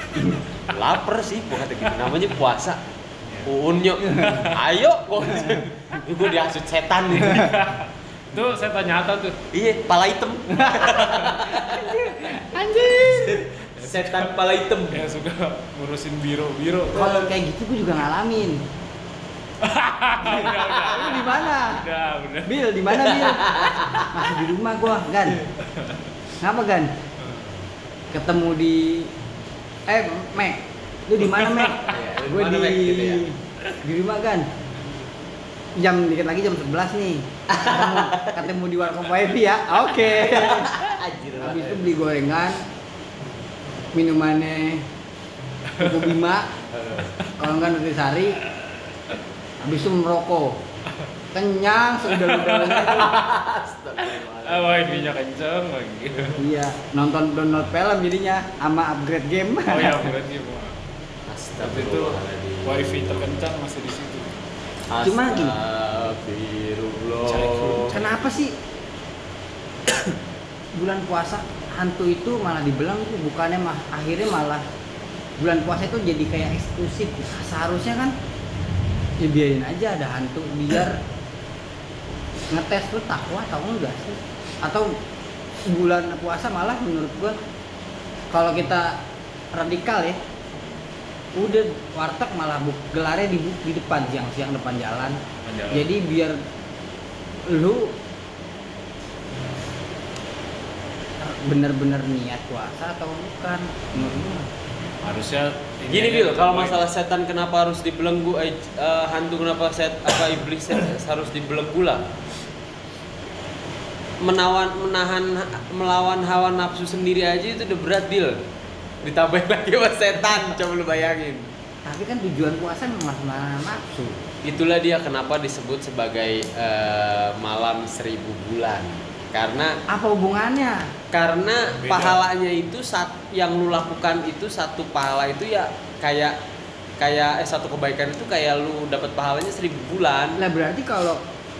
lapar sih, gue kata gitu. Namanya puasa. Uunnya, ayo gue gue dihasut setan nih. Tuh saya tanya Atta tuh. iya, pala hitam. anjir Setan pala hitam. Yang suka ngurusin biro biro. kalau kayak gitu gua juga ngalamin lu di mana Udah udah. ya. Bil di mana Bil masih di rumah gua Gan ngapa Gan ketemu di eh Mek lu di mana Mek Iya, lu di gue mana, di Mek? Gitu ya. di rumah Gan jam dikit lagi jam 11 nih ketemu, ketemu di warkop wifi ya oke Anjir. habis itu beli gorengan minumannya Buku Bima kalau enggak nutrisari habis itu merokok kenyang sudah-sudah Ah, wifi-nya kenceng lagi. Iya, nonton download film jadinya sama upgrade game. Oh ya berarti mau. Tapi itu Astagfirullahaladzim. wifi terkencang masih di situ. Cuma gini. Cek dulu. Astagfirullah. Kenapa sih bulan puasa hantu itu malah dibelenggu bukannya mah akhirnya malah bulan puasa itu jadi kayak eksklusif seharusnya kan ya biarin aja ada hantu biar ngetes lu takwa atau enggak sih atau bulan puasa malah menurut gua kalau kita radikal ya udah warteg malah bu, gelarnya di, bu- di depan siang-siang depan jalan. Menjawab. Jadi biar lu bener-bener niat puasa atau bukan menurut gua. harusnya ini Gini aja Bil, ditemuin. kalau masalah setan kenapa harus dibelenggu, eh, eh, hantu kenapa set apa iblis set- harus dibelenggu lah? Menawan, menahan, melawan hawa nafsu sendiri aja itu udah berat Bil. Ditambah lagi sama setan, coba lu bayangin. Tapi kan tujuan puasa memang menahan nafsu. Itulah dia kenapa disebut sebagai eh, malam seribu bulan. Karena Apa hubungannya? karena Beda. pahalanya itu saat yang lu lakukan itu satu pahala itu ya kayak kayak eh, satu kebaikan itu kayak lu dapat pahalanya seribu bulan Lah berarti kalau